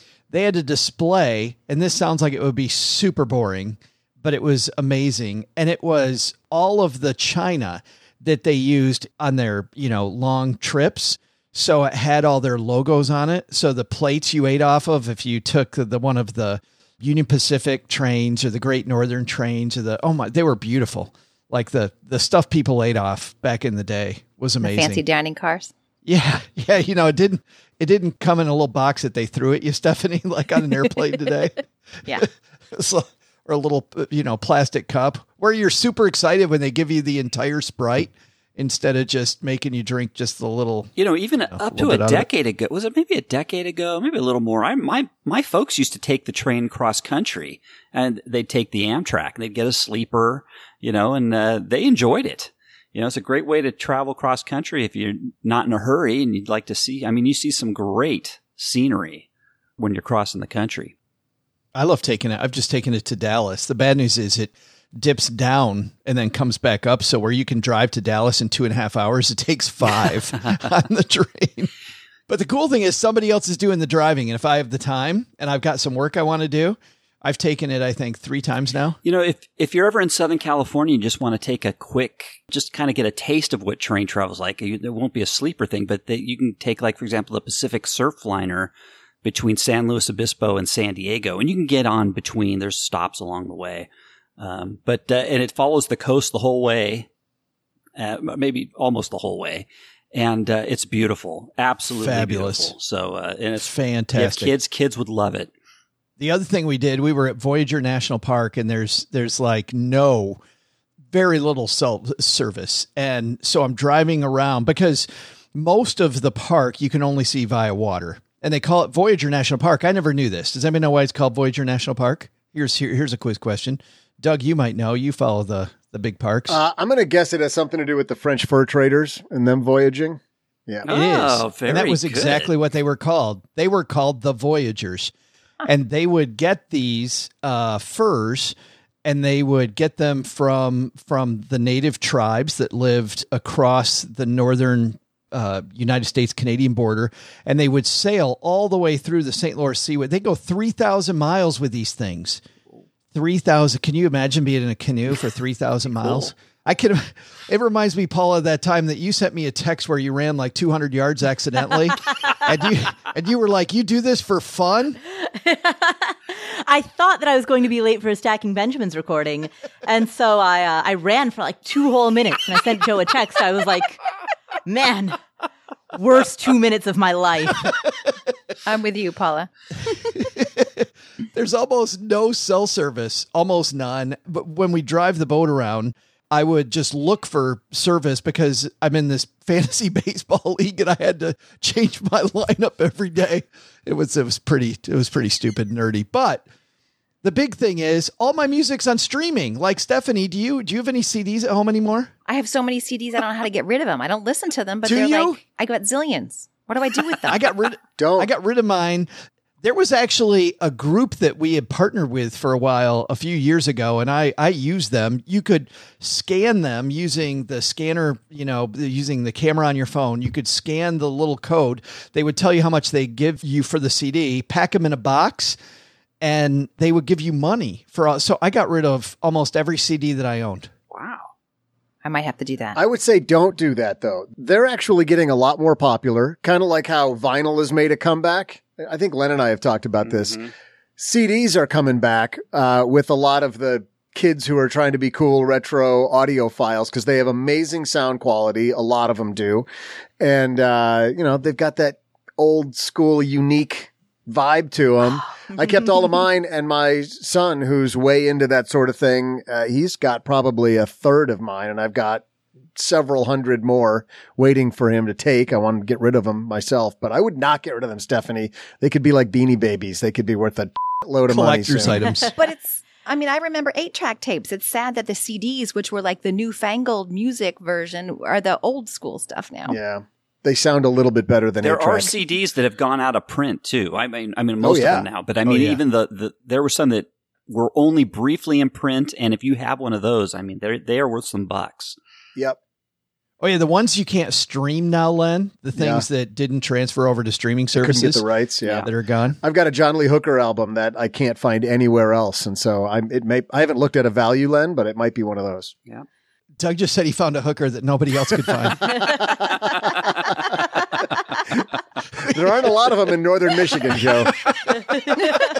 they had a display, and this sounds like it would be super boring, but it was amazing. And it was all of the china that they used on their, you know, long trips. So it had all their logos on it. So the plates you ate off of, if you took the, the one of the Union Pacific trains or the Great Northern trains or the, oh my, they were beautiful. Like the, the stuff people ate off back in the day was The amazing. fancy dining cars. Yeah, yeah. You know, it didn't it didn't come in a little box that they threw at you, Stephanie, like on an airplane today. Yeah. Or a little you know plastic cup where you're super excited when they give you the entire Sprite instead of just making you drink just the little. You know, even up to a decade ago, was it maybe a decade ago, maybe a little more? I, my my folks used to take the train cross country, and they'd take the Amtrak, and they'd get a sleeper, you know, and uh, they enjoyed it. You know, it's a great way to travel cross country if you're not in a hurry and you'd like to see. I mean, you see some great scenery when you're crossing the country. I love taking it. I've just taken it to Dallas. The bad news is it dips down and then comes back up. So where you can drive to Dallas in two and a half hours, it takes five on the train. But the cool thing is somebody else is doing the driving. And if I have the time and I've got some work I want to do, I've taken it, I think, three times now. You know, if if you're ever in Southern California and just want to take a quick, just kind of get a taste of what train travel's like, you, there won't be a sleeper thing, but they, you can take, like, for example, the Pacific Surfliner between San Luis Obispo and San Diego, and you can get on between. There's stops along the way, um, but uh, and it follows the coast the whole way, uh, maybe almost the whole way. And uh, it's beautiful, absolutely Fabulous. beautiful. So, uh, and It's fantastic. kids, kids would love it. The other thing we did, we were at Voyageurs National Park, and there's there's like no, very little cell service, and so I'm driving around because most of the park you can only see via water, and they call it Voyageurs National Park. I never knew this. Does anybody know why it's called Voyageurs National Park? Here's here, here's a quiz question. Doug, you might know. You follow the the big parks. Uh, I'm going to guess it has something to do with the French fur traders and them voyaging. Yeah. It is. Oh, and that was good. exactly what they were called. They were called the Voyagers. and they would get these uh, furs and they would get them from from the native tribes that lived across the northern uh, United States Canadian border, and they would sail all the way through the St. Lawrence Seaway. They go three thousand miles with these things. Three thousand. Can you imagine being in a canoe for three thousand miles? I can. It reminds me, Paula, that time that you sent me a text where you ran like 200 yards accidentally, and you and you were like, "You do this for fun." I thought that I was going to be late for a Stacking Benjamins recording, and so I uh, I ran for like two whole minutes, and I sent Joe a text. I was like, "Man, worst two minutes of my life." I'm with you, Paula. There's almost no cell service, almost none. But when we drive the boat around, I would just look for service because I'm in this fantasy baseball league and I had to change my lineup every day. It was it was pretty it was pretty stupid nerdy. But the big thing is all my music's on streaming. Like Stephanie, do you do you have any CDs at home anymore? I have so many CDs, I don't know how to get rid of them. I don't listen to them, but Do they're you? like, I got zillions. What do I do with them? I got rid Don't. I got rid of mine. There was actually a group that we had partnered with for a while a few years ago, and I I used them. You could scan them using the scanner, you know, using the camera on your phone. You could scan the little code. They would tell you how much they give you for the CD. Pack them in a box, and they would give you money for. all So I got rid of almost every CD that I owned. Wow. I might have to do that. I would say don't do that though. They're actually getting a lot more popular, kind of like how vinyl has made a comeback. I think Len and I have talked about this. CDs are coming back uh, with a lot of the kids who are trying to be cool retro audiophiles because they have amazing sound quality. A lot of them do. And, uh, you know, they've got that old school unique vibe to them. I kept all of mine and my son, who's way into that sort of thing, uh, he's got probably a third of mine and I've got several hundred more waiting for him to take. I want to get rid of them myself, but I would not get rid of them, Stephanie. They could be like beanie babies. They could be worth a load of money. Collector's soon. items. but it's I mean, I remember eight track tapes. It's sad that the CDs, which were like the newfangled music version, are the old school stuff now. Yeah. They sound a little bit better than There eight are. CDs that have gone out of print too. I mean, I mean oh, most Oh, yeah. of them now, but I oh, mean yeah. even the, the there were some that were only briefly in print, and if you have one of those, I mean they they are worth some bucks. Yep. Oh yeah, the ones you can't stream now, Len. The things that didn't transfer over to streaming Couldn't services get the rights. Yeah. that are gone. I've got a John Lee Hooker album that I can't find anywhere else, and so I'm. It may. I haven't looked at a value, Len, but it might be one of those. Doug just said he found a hooker that nobody else could find. There aren't a lot of them in northern Michigan, Joe.